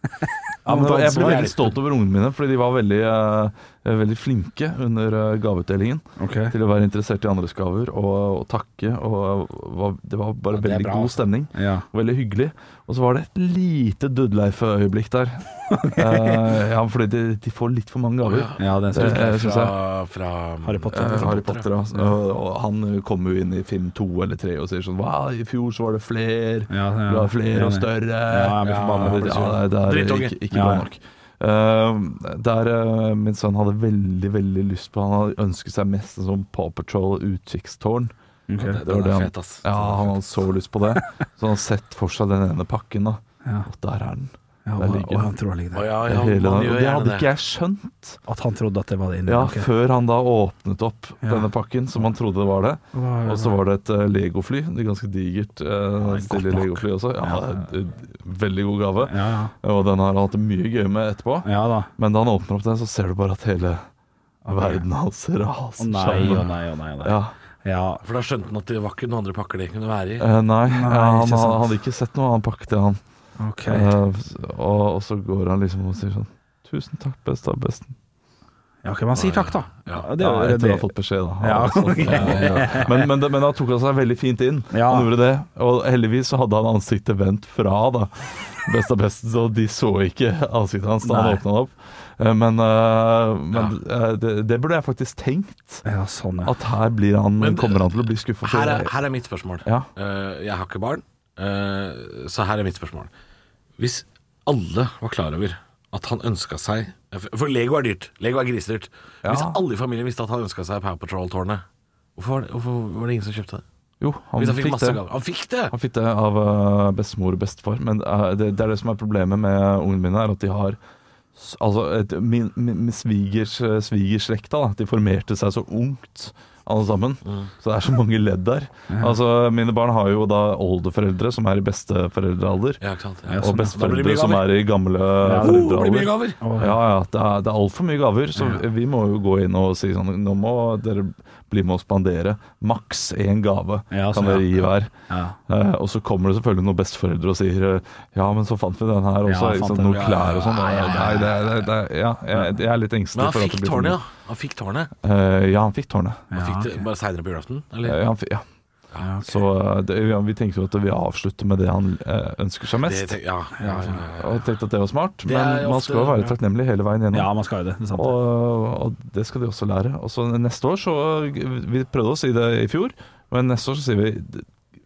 Ja, men det var- jeg ble ansvar. veldig stolt over ungene mine, fordi de var veldig, eh, veldig flinke under eh, gaveutdelingen Ok. til å være interessert i andres gaver og, og takke. Og var, det var bare Ja, det er veldig bra, god altså. stemning. Ja. Veldig hyggelig. Og så var det et lite Dudleif-øyeblikk der. Eh, ja, fordi de, de får litt for mange gaver. ja, den Det- skal eh, synes jeg. Fra, fra Harry Potter. liksom. Eh, Harry Potter, ja. Og, og han kommer jo inn i film to eller tre og sier sånn Wow, i fjor så var det fler. Ja, ja. Det var flere og Enig. større. Ja, jeg blir forbanna. Ja, Jeg blir sur. det- det er Drittunge. Ikke, ikke Ja, bra ja. nok. Eh, der eh, min sønn hadde veldig veldig lyst på Han hadde ønsket seg mest en sånn Paw Patrol utkikkstårn. Ok. Den det er han- fet, ass. Ja, han hadde så lyst på det. Så han har sett for seg den ene pakken, da. Ja. Og der er den. Ja, Der og- ligger og den. han tror han ligger Å der. ja, ja, man Hele den. gjør Og det gjerne hadde det. ikke jeg skjønt At han trodde at det var det inni. ja, ok. før han da åpnet opp Ja. denne pakken, som han trodde det var det. Hva- Og så var det et eh, legofly. Det er ganske digert. Uh, godt stille nok. legofly også. Ja, Ja. det er et Veldig god gave. Ja, ja. Og den har han hatt det mye gøy med etterpå. ja da. Men da han åpner opp den, så ser du bare at hele verden hans raser Å nei, å nei, å nei. Å nei. Ja. Sånn. Ja. For da skjønte han at det var ikke noen andre pakker det kunne være i. Eh, nei, ja, ikke han, han sant. hadde ikke sett noe annen pakke til han. OK. Eh, og, og så går han liksom og sier sånn Tusen takk, best av besten. Ja, ok, man sier takk, da. Ja. Ja, det Ja, er jo etter å ha det. fått beskjed, da. Han Ja, hadde sånn, eh, ja. Men, men, det- men han tok han seg veldig fint inn. Ja. Han gjorde det. Og heldigvis så hadde han ansiktet vendt fra, da. Best av besten, så de så ikke ansiktet hans da Nei. han åpna det opp. Eh, Men, eh, men eh, det, det burde jeg faktisk tenkt. Ja, sånn, ja. At her blir han, Men- kommer han til å bli skuffa. Her er, her er mitt spørsmål. Ja. Eh, jeg har ikke barn, eh, så her er mitt spørsmål. Hvis alle var klar over at han ønska seg For Lego er dyrt. Lego er grisedyrt. Hvis alle i familien visste at han ønska seg Power Patrol-tårnet, hvorfor, var det- hvorfor var det ingen som kjøpte det? Jo, han Hvis han fikk, fikk masse det. gaver. Han fikk det! Han fikk det av eh, bestemor og bestefar. Men eh, det, det er det som er problemet med ungene mine, er at de har s- Altså, et, min, min, min svigers eh, svigerslekta, da, de formerte seg så ungt. Alle sammen. Mm. Så det er så mange ledd der. Altså, Mine barn har jo da oldeforeldre som er i besteforeldrealder. Ja, ikke sant? Ja. Ja, Og sånn, ja. Da blir det besteforeldre mye som gaver. er i gamle Oh, det blir mye foreldrealder. gaver! Ja, ja. Det er, det er altfor mye gaver, så vi må jo gå inn og si sånn Nå må dere bli med og spandere. Maks én gave Ja, så- kan dere gi hver. Ja. Eh, og så kommer det selvfølgelig noen besteforeldre og sier eh, Ja, men så fant vi den Ja, her også. jeg ikke fant sant? den. Noen klær og sånn. Ja, ja, ja, Nei, det, det, det, ja, jeg, jeg er litt Men engstelig han for at fikk det blir for tårnet, ja. mye. Han fikk tårnet. Eh, ja, han fikk tårnet. Han Ja, fikk det bare seinere på julaften, eller? Eh, ja, han fikk, ja. Ja, ok. Så eh, det, ja, vi tenkte jo at vi avslutter med det han eh, ønsker seg Det, mest. tenk- ja, ja, ja, ja. Og tenkte at det var smart, Det er men man ofte- skal jo være takknemlig hele veien gjennom. Ja, man skal jo det. det er sant. Og, og det skal de også lære. Og så neste år så Vi prøvde å si det i fjor, men neste år så sier vi